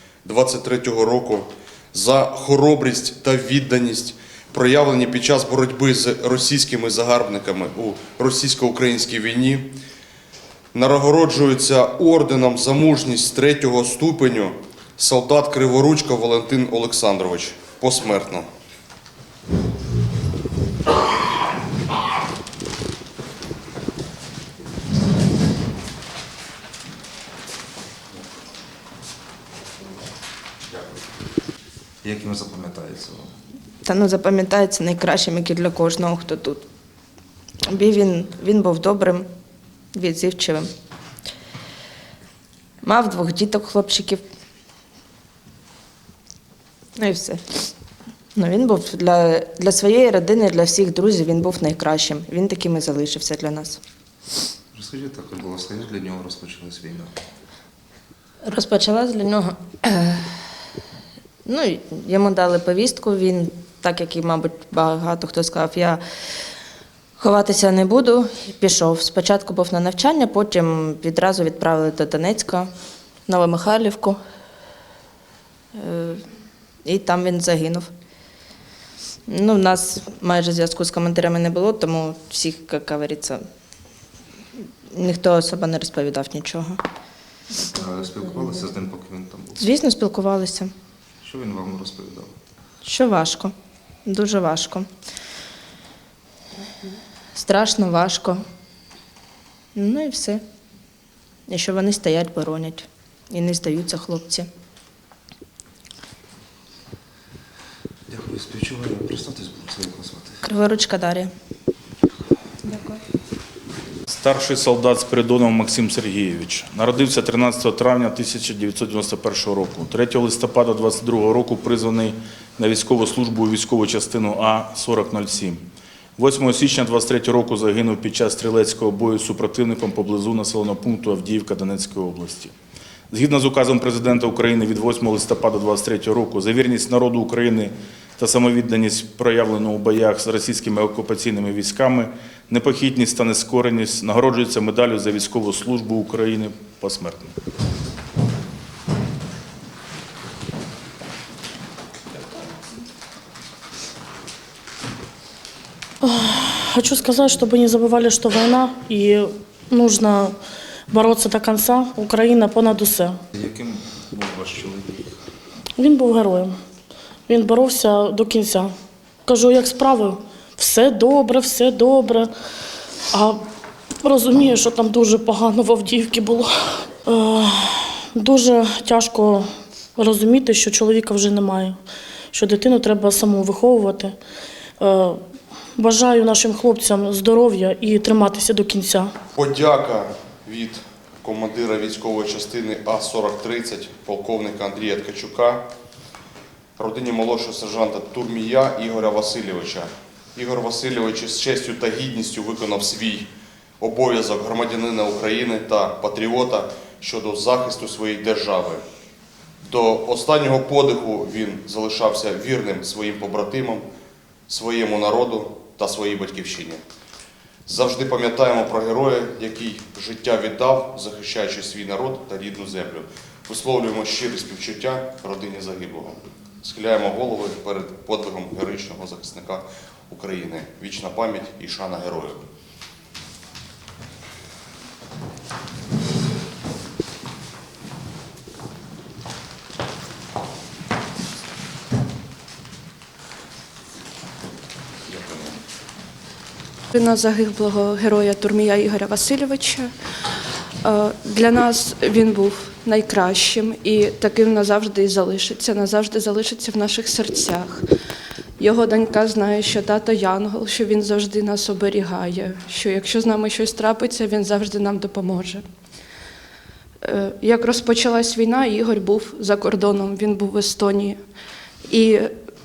2023 року за хоробрість та відданість, проявлені під час боротьби з російськими загарбниками у російсько-українській війні, нагороджується орденом за мужність третього ступеню солдат Криворучка Валентин Олександрович посмертно. Як їм запам'ятається вам? Та ну запам'ятається найкращим, як і для кожного, хто тут. Бо він, він був добрим, відзивчивим. Мав двох діток, хлопчиків. Ну і все. Ну, він був для, для своєї родини, для всіх друзів, він був найкращим. Він таким і залишився для нас. Розкажіть так, будь ласка, як для нього розпочалась війна? Розпочалась для нього. Ну, йому дали повістку. Він, так як і, мабуть, багато хто сказав, я ховатися не буду. Пішов. Спочатку був на навчання, потім відразу відправили до Донецька, Новомихайлівку. Е, І там він загинув. Ну, в нас майже зв'язку з командирами не було, тому всіх, як говориться, ніхто особо не розповідав нічого. Спілкувалися з ним, поки він там був? Звісно, спілкувалися. Що він вам розповідав? Що важко, дуже важко. Страшно, важко. Ну і все. І що вони стоять, боронять. І не здаються хлопці. Дякую, співчуваю. Представтесь, будь ласка. Криворучка Дар'я. Старший солдат Спиридонов Максим Сергійович народився 13 травня 1991 року. 3 листопада 22 року призваний на військову службу у військову частину А-4007. 8 січня 23 року загинув під час стрілецького бою з супротивником поблизу населеного пункту Авдіївка Донецької області. Згідно з указом президента України від 8 листопада 23 року за вірність народу України та самовідданість, проявлену у боях з російськими окупаційними військами, непохитність та нескореність нагороджується медаллю за військову службу України посмертно. Хочу сказать, чтобы не забывали, что война, и нужно бороться до конца. Україна понад усе. Яким був ваш чоловік? Він був героєм. Він боровся до кінця. Кажу, як справи? Все добре, все добре. А розумію, що там дуже погано в Авдіївці було. Е, Дуже тяжко розуміти, що чоловіка вже немає, що дитину треба саму виховувати. Е, Бажаю нашим хлопцям здоров'я і триматися до кінця. Подяка від командира військової частини А-4030 полковника Андрія Ткачука, родині молодшого сержанта Турмія Ігоря Васильовича. Ігор Васильович з честю та гідністю виконав свій обов'язок громадянина України та патріота щодо захисту своєї держави. До останнього подиху він залишався вірним своїм побратимам, своєму народу та своїй батьківщині. Завжди пам'ятаємо про героя, який життя віддав, захищаючи свій народ та рідну землю. Висловлюємо щирі співчуття родині загиблого. Схиляємо голови перед подвигом героїчного захисника України. Вічна пам'ять і шана герою. На загиблого героя Турмія Ігоря Васильовича. Е, Для нас він був найкращим і таким назавжди і залишиться, назавжди залишиться в наших серцях. Його донька знає, що тато Янгол, що він завжди нас оберігає, що якщо з нами щось трапиться, він завжди нам допоможе. Е, Як розпочалась війна, Ігор був за кордоном, він був в Естонії. І